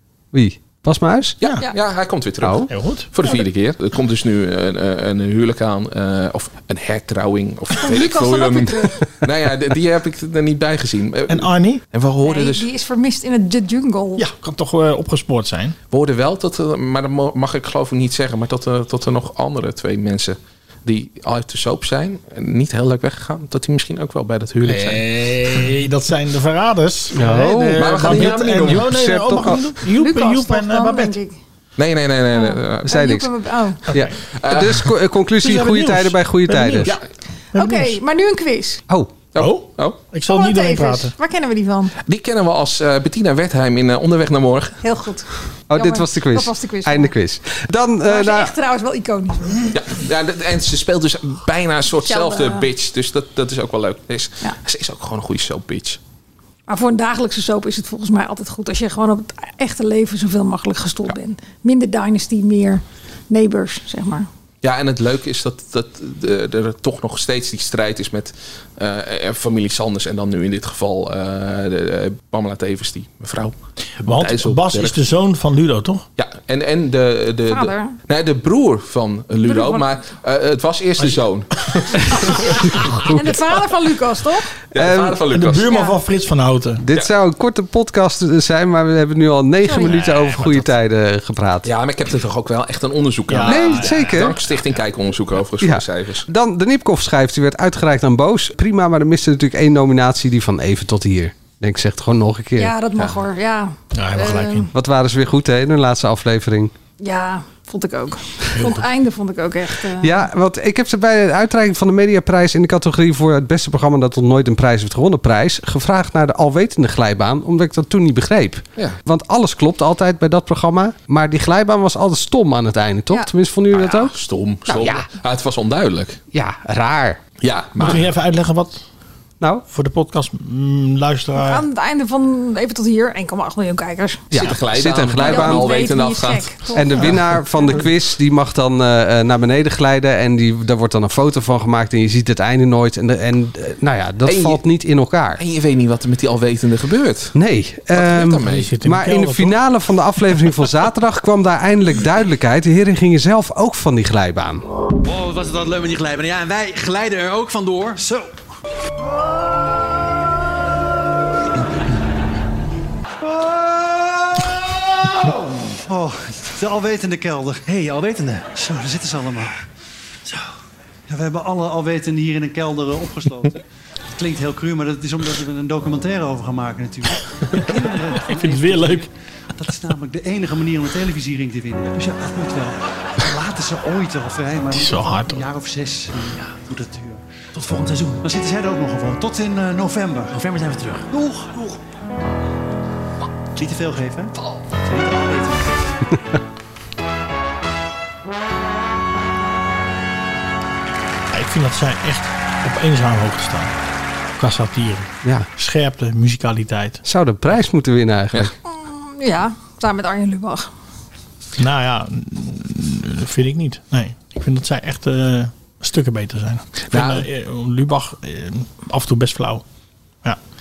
Wie? Bas Muis? Ja, ja. Ja. hij komt weer terug. Oh. heel goed. Voor de vierde keer. Er komt dus nu een, een, een huwelijk aan. eh, of een hertrouwing. Of weet ik Lucas veel hoe je dan dat ook noemt. weer Nou ja, d- die heb ik er niet bij gezien. Eh, En Arnie? en we hoorden Nee, dus... Die is vermist in het de jungle. Ja, kan toch eh, opgespoord zijn. We hoorden wel dat, er- maar dat mo- mag ik geloof ik niet zeggen, maar dat, er- dat er nog andere twee mensen die al uit de soap zijn, en niet heel leuk weggegaan, dat die misschien ook wel bij dat huwelijk zijn. Nee, dat zijn de verraders. Nou, maar we gaan die Babette namen niet en- noemen. Oh, nee, Sepp oh, mag toch ik niet doen? Joep, Lucas Joep toch en eh, dan, Babette. denk ik. Nee, nee, nee, nee. Oh. nee, nee. We zei Joep niks. en Bab- oh. Ja. Eh, dus co- eh, conclusie, Dus we goede tijden hebben nieuws. bij goede We hebben tijden. nieuws. Ja. Oké, nieuws. maar nu een quiz. Oh, Oh. Oh. oh. Ik zal niet doorheen Tevens. praten. Waar kennen we die van? Die kennen we als eh, Bettina Wertheim in eh, Onderweg naar Morgen. Heel goed. oh dit Jammer. was de quiz. Dat was de quiz. Einde quiz. Dan, eh, Maar ze nou, echt trouwens wel iconisch. Ja. Ja, d- en ze speelt dus bijna een Hetzelfde. soortzelfde bitch, dus dat, dat is ook wel leuk. Ze is, Ja. ze is ook gewoon een goede soap bitch. Maar voor een dagelijkse soap is het volgens mij altijd goed als je gewoon op het echte leven zoveel mogelijk gestoeld bent. Minder Dynasty, meer Neighbors, zeg maar. Ja, en het leuke is dat, dat eh, er toch nog steeds die strijd is met eh, eh, familie Sanders. En dan nu in dit geval eh, de, eh, Pamela Tevens, die mevrouw. Want IJsselberg. Bas is de zoon van Ludo, toch? Ja, en, en de, de, Vader. de- nee, de broer van Ludo, Broer van- maar eh, het was eerst de zoon. En de vader van Lucas, toch? Ja, de Ehm, vader van En de Lucas. buurman Ja. van Frits van Houten. dit zou een korte podcast eh, zijn, maar we hebben nu al negen Sorry. minuten over goede tijden gepraat. Ja, maar ik heb er toch ook wel echt een onderzoek aan. Nee, zeker. Dank Stichting Kijkonderzoek overigens voor Ja. de cijfers. Dan de Nipkoff schrijft, die werd uitgereikt aan Boos. Prima, maar er miste natuurlijk één nominatie, die van even tot hier. Ik Denk, zeg het gewoon nog een keer. Ja, dat mag hoor. Ja. Ja, hij mag gelijk Ehm, Eh, in. Wat waren ze weer goed hè, in hun laatste aflevering. Ja, vond ik ook. Vond het einde vond ik ook echt. eh, Ja, want ik heb ze bij de uitreiking van de Mediaprijs in de categorie voor het beste programma dat nog nooit een prijs heeft gewonnen prijs gevraagd naar de alwetende glijbaan, omdat ik dat toen niet begreep. Ja. Want alles klopt altijd bij dat programma, maar die glijbaan was altijd stom aan het einde, toch? Ja. Tenminste, vonden jullie Ja, dat ook? Stom, stom. Nou, ja. Ah, het was onduidelijk. Ja, raar. Ja, maar Moet je even uitleggen wat... Nou, Nou? Voor de podcast mm, luisteraar. Aan het einde van even tot hier 1,8 miljoen kijkers. Ja, zit een glijbaan. zit een glijbaan. Al Wie weet weten wie dat is gaat. gek, toch? En de winnaar van de quiz, die mag dan eh, eh, naar beneden glijden. En die, daar wordt dan een foto van gemaakt. En je ziet het einde nooit. En, de- en eh, nou ja, dat En je- valt niet in elkaar. En je weet niet wat er met die alwetende gebeurt. Nee. gebeurt ehm, daarmee? Die zit in de maar in kelder, de finale van de aflevering van zaterdag kwam daar eindelijk duidelijkheid. De heren gingen zelf ook van die glijbaan. Oh, wat was het altijd leuk met die glijbaan. Ja, en wij glijden er ook vandoor. Zo. Oh, de alwetende kelder. Hé, hey, alwetende. Zo, daar zitten ze allemaal. Zo. Ja, we hebben alle alwetenden hier in een kelder eh, opgesloten. Dat klinkt heel cru, maar dat is omdat we er een documentaire over gaan maken natuurlijk. Ik vind het weer leuk. Dat is namelijk de enige manier om een televisiering te winnen. Dus ja, dat moet wel. Laten ze ooit al vrij, maar Het is wel hard, een jaar of zes. Ja, moet dat duren. Tot volgend seizoen. Dan zitten zij er ook nog gewoon. Tot in eh, november. November zijn we terug. Doeg, doeg. Niet te veel geven, hè? Zeker alweten. Ja, ik vind dat zij echt op eenzaam hoogte staan. Qua satire. Ja. Scherpte, muzikaliteit. Zou de prijs moeten winnen eigenlijk? Mm, Ja, samen met Arjen Lubach. Nou ja, mm, dat vind ik niet. Nee, ik vind dat zij echt eh, stukken beter zijn. Ik Nou, vind eh, Lubach eh, af en toe best flauw. Ja.